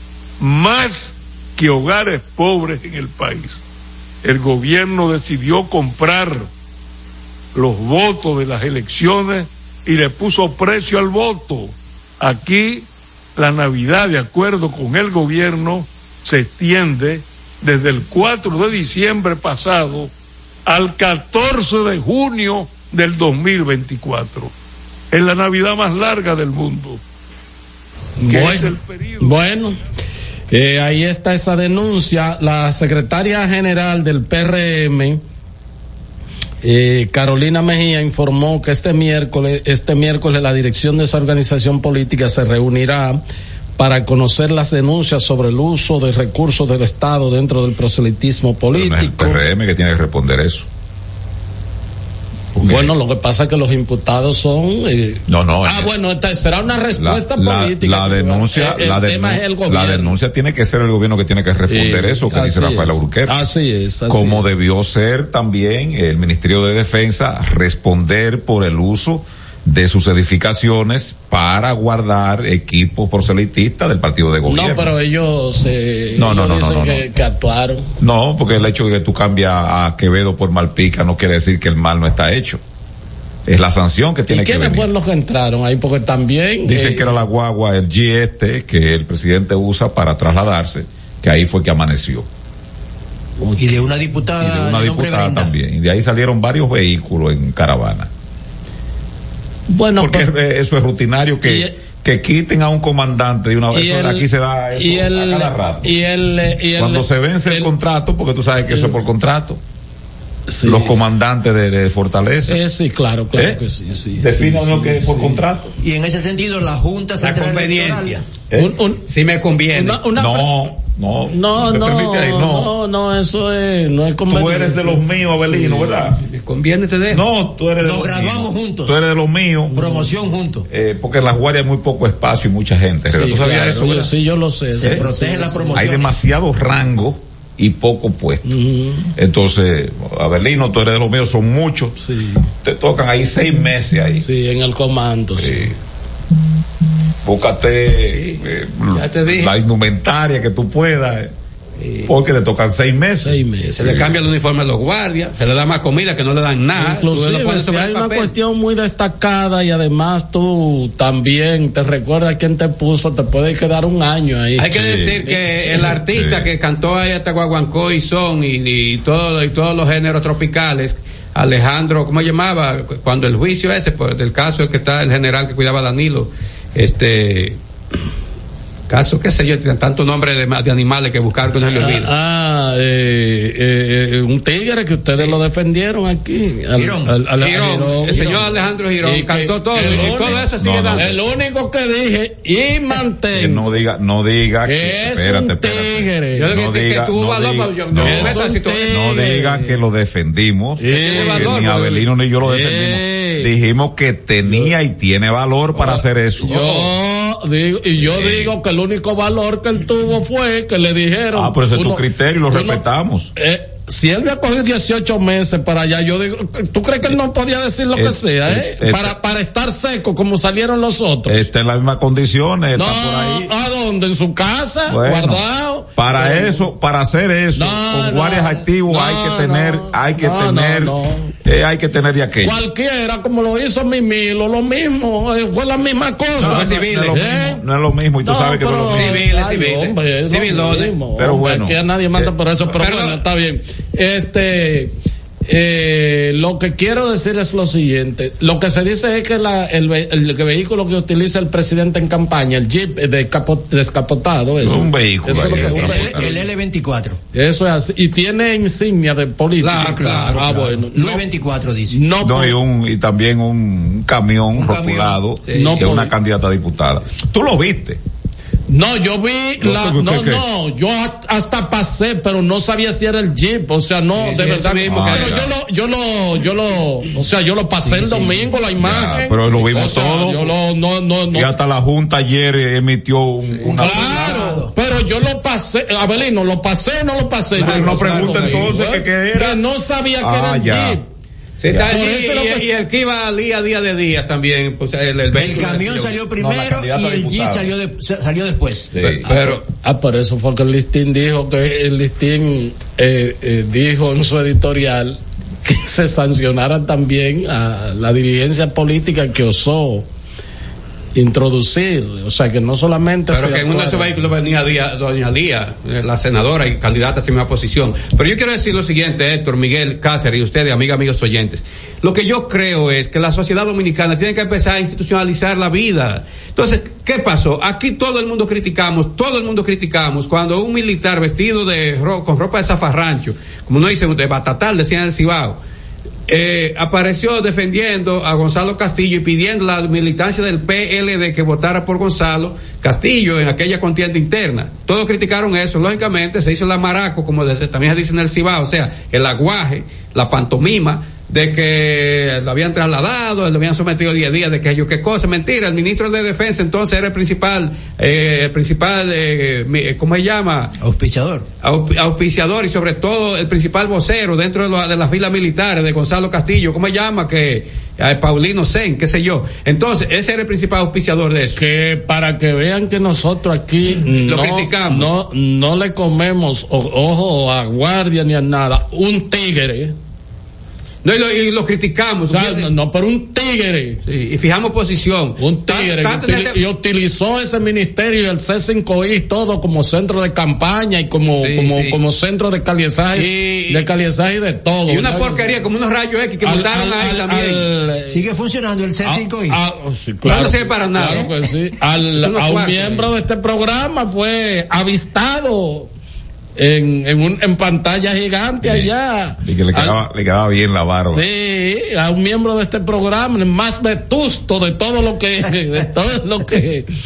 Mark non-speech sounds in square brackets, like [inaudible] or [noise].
más que hogares pobres en el país. El gobierno decidió comprar los votos de las elecciones y le puso precio al voto. Aquí la Navidad, de acuerdo con el gobierno, se extiende desde el 4 de diciembre pasado al 14 de junio del 2024. Es la Navidad más larga del mundo. que Bueno, es el periodo bueno, eh, ahí está esa denuncia. La secretaria general del PRM Eh, Carolina Mejía informó que este miércoles, este miércoles la dirección de esa organización política se reunirá para conocer las denuncias sobre el uso de recursos del Estado dentro del proselitismo Pero no es el político. PRM que tiene que responder eso. Bueno, lo que pasa es que los imputados son. eh, No, no. ah, eh, bueno, esta será una la, respuesta la- política. la que- denuncia, el, la, tema denun- es el la gobierno. denuncia tiene que ser el gobierno que tiene que responder Sí, eso que dice Rafael es. Urquera. Así es, así Como es. debió ser también el Ministerio de Defensa responder por el uso de sus edificaciones para guardar equipos proselitistas del partido de gobierno. No, pero ellos, eh, No, no, ellos no, no, dicen no, que, que actuaron. No, porque el hecho de que tú cambias a Quevedo por Malpica no quiere decir que el mal no está hecho. Es la sanción que ¿Y tiene que quiénes venir. fueron los que entraron ahí? Porque también. Dicen eh, que era la guagua, el G este, que el presidente usa para trasladarse, que ahí fue que amaneció. Y de una Y diputada. de una de nombre diputada también. Y de ahí salieron varios vehículos en caravana. Bueno, Porque eh, eso es rutinario que, que quiten a un comandante de una vez. el- aquí se da eso y el, a cada rato. Y el, eh, y el- Cuando se vence el, contrato, porque tú sabes que eso es por contrato. Sí, los comandantes de, de Fortaleza. Eh, sí, claro, claro ¿Eh? que sí. sí Defina sí, lo sí, que es por sí. contrato. Y en ese sentido, la Junta La Central conveniencia. Electoral- si me conviene. Una- una no, no. No, ¿Me no, permite ahí? No. no, no, eso es, no es Tú eres de los míos, Abelino, Sí. ¿verdad? Me conviene te dejo. No, tú eres de los graduamos míos. juntos. Tú eres de los míos. Promoción juntos. Eh, porque en las guardias hay muy poco espacio y mucha gente. Sí, ¿Tú sabías claro, eso? yo- sí, yo lo sé. Se sí, protege sí, la promoción. Hay demasiado rango y poco puesto. Entonces, Abelino, tú eres de los míos, son muchos. Sí, Te tocan ahí seis meses ahí. sí, en el comando, sí. Sí. Búscate eh, la indumentaria que tú puedas. eh, Porque te tocan seis meses. Seis meses. Se le cambia el uniforme a los guardias, se le da más comida que no le dan nada. Inclusive, si hay una cuestión muy destacada y además tú también te recuerdas quién te puso, te puede quedar un año ahí. Hay que decir que el artista que cantó ahí hasta Guaguancó y son y, y todo y todos los géneros tropicales, Alejandro, ¿cómo llamaba? Cuando el juicio ese, pues, del caso que está el general que cuidaba a Danilo, este caso, qué sé yo, tiene tantos nombres de, de animales que buscar que no se le olvida. Ah, eh, eh, eh, un tigre que ustedes lo defendieron aquí. Al- Girón. al- al- Girón, Girón. el señor Alejandro Girón Y que- cantó todo el y único- todo eso sigue no, dando. El único que dije y Que mantengo no diga, no diga que, que es espérate, un tigre. Yo No que, que diga- no valor, no. No que lo defendimos. Sí. que ni Abelino ni yo lo Sí. Dijimos que tenía y tiene valor para hacer eso. Yo digo, y yo digo que el único valor que él tuvo fue que le dijeron. Ah, pero ese es tu criterio y lo respetamos. eh, si él había cogido 18 meses para allá, yo digo, ¿tú crees que él no podía decir lo que Es- sea, eh? es- para, para estar seco como salieron los otros. Está en las mismas condiciones, no, está por ahí. ¿a dónde? ¿En su casa? Bueno, ¿Guardado? Para Pero- eso, para hacer eso, No, con no, guardias activos hay que tener, no, hay que no, tener, no, eh, hay que tener de aquello. Cualquiera, como lo hizo Mimilo, lo mismo, eh, fue la misma cosa. No, no, no es lo ¿Eh? mismo, no es lo mismo y tú No, sabes que no es lo pero- mismo. Civiles, civiles. hombre, lo mismo. Pero bueno. Que nadie mata Eh, por eso, pero pero- bueno, está bien. Este, eh, lo que quiero decir es lo siguiente. Lo que se dice es que la, el, ve- el vehículo que utiliza el presidente en campaña, el jeep de capo- descapotado, es Un vehículo Eso es que- de vehículo. El L24. Eso es así. Y tiene insignia de política. Claro, claro, Ah, claro. bueno. No, 924 dice. no, No, y, un, y también un camión Un camión. rotulado Sí. No es una candidata a diputada. Tú lo viste. No, yo vi la, ¿qué, no, no, yo ha- hasta pasé, pero no sabía si era el jeep, o sea, no, Sí, de sí, verdad. mismo pero yo lo, yo lo, yo lo, o sea, yo lo pasé el domingo, la imagen. pero lo vimos O sea, todo. Yo lo, no, no, no. Y hasta la Junta ayer emitió un, una. Claro, pero yo lo pasé, Abelino, ¿lo pasé o no lo pasé? Yo no pregunta entonces que qué era. Que no sabía que Ah, era el ya. jeep. Sí, está Por allí, eso es lo y, el que iba día a día de días también, pues el, el, El vehículo camión salió primero y el Jeep salió, de- salió después. Sí. Pero, Ah, por eso fue que el listín dijo que el listín eh, eh, dijo en su editorial que se sancionara también a la dirigencia política que osó introducir, o sea que no solamente pero que en uno de esos vehículos venía día, doña Lía, eh, la senadora y candidata a primera posición. Pero yo quiero decir lo siguiente, Héctor, Miguel, Cáceres y ustedes, amigas, amigos oyentes. Lo que yo creo es que la sociedad dominicana tiene que empezar a institucionalizar la vida. Entonces, ¿qué pasó? Aquí todo el mundo criticamos, todo el mundo criticamos cuando un militar vestido de ro- con ropa de zafarrancho, como no dicen, de batatal, decían el Cibao, eh, apareció defendiendo a Gonzalo Castillo y pidiendo la militancia del PLD que votara por Gonzalo Castillo en aquella contienda interna. Todos criticaron eso, lógicamente se hizo la maraco, como también se dice en el Cibao, o sea, el aguaje, la pantomima de que lo habían trasladado, lo habían sometido 10 días, de que yo qué cosa, mentira, el ministro de Defensa entonces era el principal, eh, el principal, eh, mi- ¿cómo se llama? Auspiciador. Au- auspiciador y sobre todo el principal vocero dentro de, la- de las filas militares de Gonzalo Castillo, ¿cómo se llama? Que eh, Paulino Sen, qué sé yo. Entonces, ese era el principal auspiciador de eso. Que para que vean que nosotros aquí Lo no, criticamos. no, no le comemos o- ojo a guardia ni a nada. Un tigre. No, y lo, y lo criticamos. O sea, no, no, pero un tigre. y fijamos posición. Un tigre. Tan- este- y utilizó ese ministerio y el C5I todo como centro de campaña y como, Sí, como, sí. como centro de caliezaje, de caliezaje de todo. Y una ¿verdad? porquería, como unos rayos X que Al- montaron al- ahí al- también. al- Sigue funcionando el C5I. Ah, ah, sí, No, no sirve para nada. Claro que sí. A un cuartos, miembro de este programa fue avistado en, en, un, en pantalla gigante allá. Y que le Al- quedaba, le quedaba bien la barba. Sí, a un miembro de este programa, el más vetusto de todo lo que, [laughs] de todo lo que,